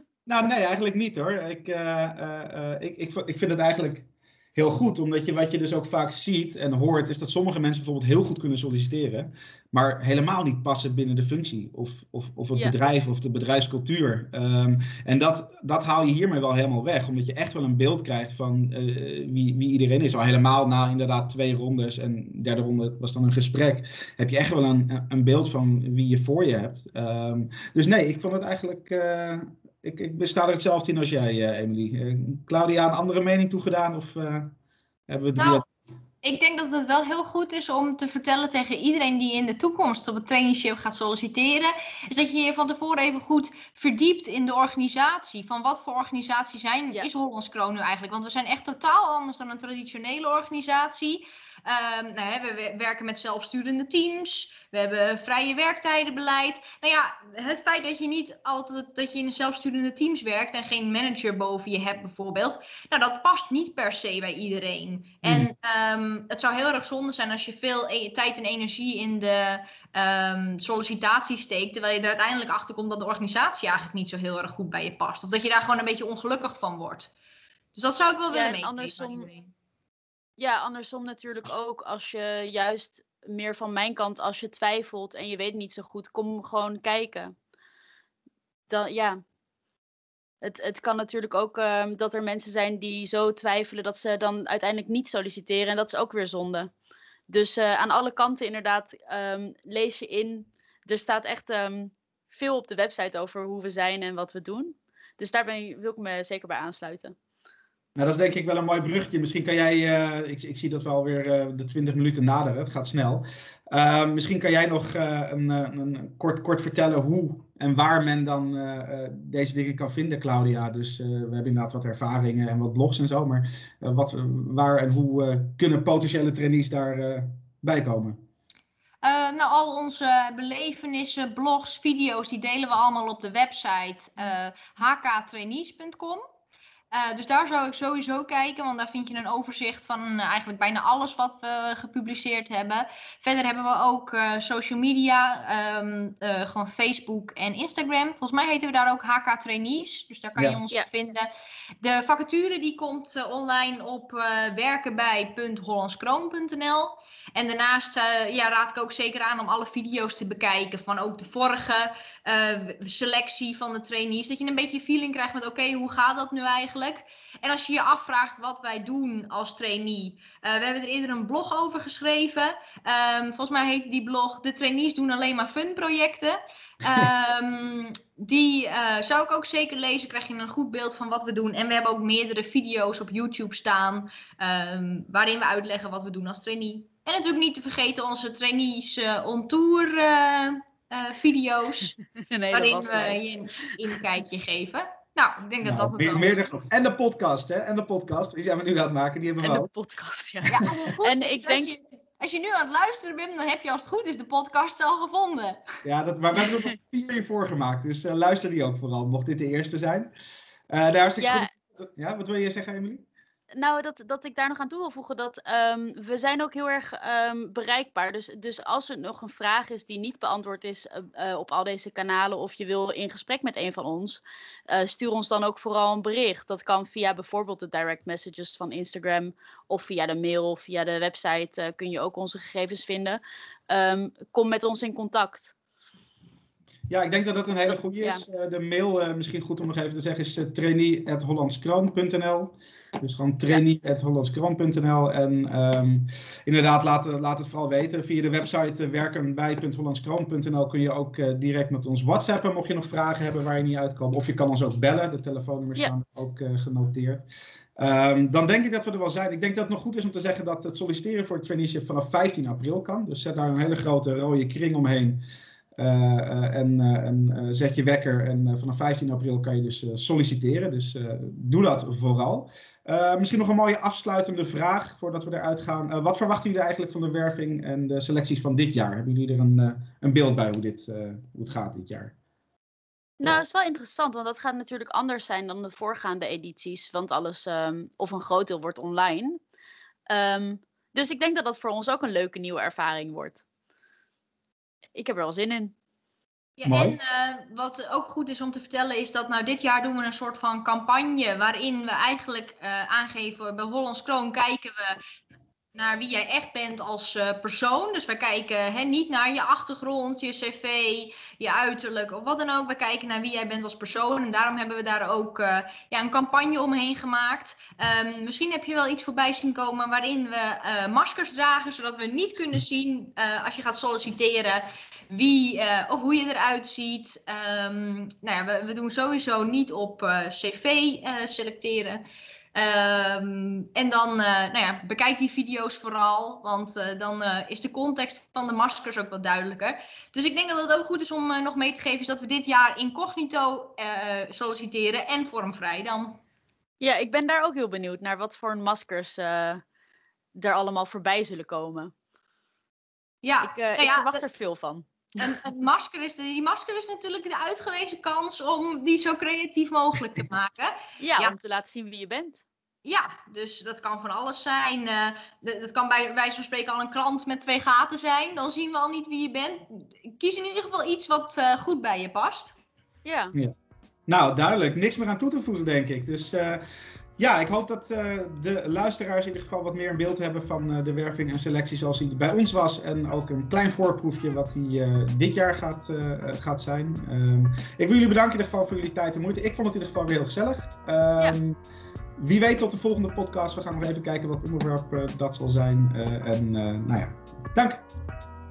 Nou, nee, eigenlijk niet hoor. Ik, ik, ik, ik vind het eigenlijk heel goed, omdat je wat je dus ook vaak ziet en hoort, is dat sommige mensen bijvoorbeeld heel goed kunnen solliciteren, maar helemaal niet passen binnen de functie of, of, of het Ja. bedrijf of de bedrijfscultuur. Ehm, en dat, dat haal je hiermee wel helemaal weg, omdat je echt wel een beeld krijgt van eh, wie, wie iedereen is. Al helemaal na inderdaad twee rondes en de derde ronde was dan een gesprek, heb je echt wel een, een beeld van wie je voor je hebt. Ehm, dus nee, ik vond het eigenlijk. eh, ik, ik sta er hetzelfde in als jij, eh, Emily. Eh, Claudia, een andere mening toegedaan? Of eh, hebben we het Nou, ik denk dat het wel heel goed is om te vertellen tegen iedereen die in de toekomst op het traineeship gaat solliciteren, is dat je je van tevoren even goed verdiept in de organisatie. Van wat voor organisatie zijn, Ja. is Hollands Kroon nu eigenlijk? Want we zijn echt totaal anders dan een traditionele organisatie. Ehm, nou, hè, we we werken met zelfsturende teams. We hebben vrije werktijdenbeleid. Nou ja, het feit dat je niet altijd dat je in zelfsturende teams werkt en geen manager boven je hebt bijvoorbeeld. Nou, dat past niet per se bij iedereen. En ehm, het zou heel erg zonde zijn als je veel e- tijd en energie in de ehm, sollicitatie steekt, terwijl je er uiteindelijk achter komt dat de organisatie eigenlijk niet zo heel erg goed bij je past. Of dat je daar gewoon een beetje ongelukkig van wordt. Dus dat zou ik wel Ja, willen meegeven andersom- iedereen. Ja, andersom natuurlijk ook. Als je juist meer van mijn kant, als je twijfelt en je weet niet zo goed, kom gewoon kijken. Dan, ja. Het, het kan natuurlijk ook ehm, dat er mensen zijn die zo twijfelen dat ze dan uiteindelijk niet solliciteren. En dat is ook weer zonde. Dus eh, aan alle kanten inderdaad, ehm, lees je in. Er staat echt ehm, veel op de website over hoe we zijn en wat we doen. Dus daar ben wil ik me zeker bij aansluiten. Nou, dat is denk ik wel een mooi bruggetje. Misschien kan jij, eh, ik, ik zie dat we alweer eh de 20 minuten naderen, het gaat snel. Eh, misschien kan jij nog een, een, kort, kort vertellen hoe en waar men dan deze dingen kan vinden, Claudia. Dus we hebben inderdaad wat ervaringen en wat blogs en zo, maar wat, waar en hoe kunnen potentiële trainees daarbij bij komen? Nou, al onze belevenissen, blogs, video's, die delen we allemaal op de website hktrainees.com. Eh, dus daar zou ik sowieso kijken, want daar vind je een overzicht van eh, eigenlijk bijna alles wat we gepubliceerd hebben. Verder hebben we ook eh, social media, ehm, eh, gewoon Facebook en Instagram. Volgens mij heten we daar ook HK Trainees, dus daar kan Ja. je ons Ja. op vinden. De vacature die komt online op eh werkenbij.hollandskroon.nl. En daarnaast eh, ja, raad ik ook zeker aan om alle video's te bekijken van ook de vorige eh, selectie van de trainees. Dat je een beetje feeling krijgt met oké, hoe gaat dat nu eigenlijk? En als je je afvraagt wat wij doen als trainee. eh, we hebben er eerder een blog over geschreven. Ehm, volgens mij heet die blog De trainees doen alleen maar fun projecten. Ehm, die eh, zou ik ook zeker lezen. Krijg je een goed beeld van wat we doen. En we hebben ook meerdere video's op YouTube staan. ehm, waarin we uitleggen wat we doen als trainee. En natuurlijk niet te vergeten onze trainees eh, on tour video's. Waarin we je een inkijkje geven. Nou, ik denk dat Nou, dat het meer, dan meer is. dan- en de podcast, hè? En de podcast, die zijn we nu aan het maken, die hebben we En de ook. podcast, ja. Ja, als het goed En is, ik als, denk- je, als je nu aan het luisteren bent, dan heb je als het goed is de podcast al gevonden. Ja, dat, maar we hebben er nog vier hiervoor gemaakt, dus eh, luister die ook vooral, mocht dit de eerste zijn. Eh daar is Ja. ja, wat wil je zeggen, Emily? Nou, dat, dat ik daar nog aan toe wil voegen dat ehm, we zijn ook heel erg ehm, bereikbaar. Dus, dus als er nog een vraag is die niet beantwoord is eh, eh, op al deze kanalen of je wil in gesprek met een van ons, eh, stuur ons dan ook vooral een bericht. Dat kan via bijvoorbeeld de direct messages van Instagram of via de mail of via de website kun je ook onze gegevens vinden. Ehm, kom met ons in contact. Ja, ik denk dat dat een hele goede ja. is. Eh, de mail, eh, misschien goed om nog even te zeggen, is uh, trainee.hollandskroon.nl. Dus gewoon trainee.hollandskroon.nl. En ehm, inderdaad, laat, laat het vooral weten. Via de website werkenbij.hollandskroon.nl kun je ook uh, direct met ons whatsappen, mocht je nog vragen hebben waar je niet uitkomt. Of je kan ons ook bellen, de telefoonnummers Ja. staan ook uh, genoteerd. Um, dan denk ik dat we er wel zijn. Ik denk dat het nog goed is om te zeggen dat het solliciteren voor het traineeship vanaf 15 april kan. Dus zet daar een hele grote rode kring omheen. En, en zet je wekker en vanaf 15 april kan je dus solliciteren. Dus doe dat vooral. misschien nog een mooie afsluitende vraag voordat we eruit gaan. wat verwachten jullie eigenlijk van de werving en de selecties van dit jaar? Hebben jullie er een, een beeld bij hoe, dit, hoe het gaat dit jaar? Nou, dat is wel interessant, want dat gaat natuurlijk anders zijn dan de voorgaande edities. Want alles, um, of een groot deel, wordt online. Um, dus ik denk dat dat voor ons ook een leuke nieuwe ervaring wordt. Ik heb er wel zin in. Ja, en uh, wat ook goed is om te vertellen is dat nou dit jaar doen we een soort van campagne waarin we eigenlijk uh, aangeven bij Hollands Kroon kijken we naar wie jij echt bent als uh, persoon. Dus wij kijken hè, niet naar je achtergrond, je cv, je uiterlijk of wat dan ook. We kijken naar wie jij bent als persoon. En daarom hebben we daar ook uh, ja, een campagne omheen gemaakt. Um, misschien heb je wel iets voorbij zien komen waarin we uh, maskers dragen, zodat we niet kunnen zien als je gaat solliciteren wie of hoe je eruit ziet. Um, nou ja, we, we, doen sowieso niet op cv selecteren. Um, en dan uh, nou ja, bekijk die video's vooral, want uh, dan uh, is de context van de maskers ook wat duidelijker. Dus ik denk dat het ook goed is om nog mee te geven, is dat we dit jaar incognito solliciteren en vormvrij dan. Ja, ik ben daar ook heel benieuwd naar wat voor maskers er allemaal voorbij zullen komen. Ja, ik, nou ik ja, verwacht er veel van. Een, een, masker is, die masker is natuurlijk de uitgewezen kans om die zo creatief mogelijk te maken. ja, om te laten zien wie je bent. Ja, dus dat kan van alles zijn. Uh, dat kan bij wijze van spreken al een krant met twee gaten zijn. Dan zien we al niet wie je bent. Kies in ieder geval iets wat uh, goed bij je past. Ja. ja. Nou, duidelijk. Niks meer aan toe te voegen, denk ik. Dus uh, ja, ik hoop dat uh, de luisteraars in ieder geval wat meer een beeld hebben van uh, de werving en selectie zoals die bij ons was. En ook een klein voorproefje wat die uh, dit jaar gaat, gaat zijn. Um, ik wil jullie bedanken in ieder geval voor jullie tijd en moeite. Ik vond het in ieder geval weer heel gezellig. Um, ja. Wie weet tot de volgende podcast. We gaan nog even kijken wat onderwerp dat zal zijn. en nou ja, dank.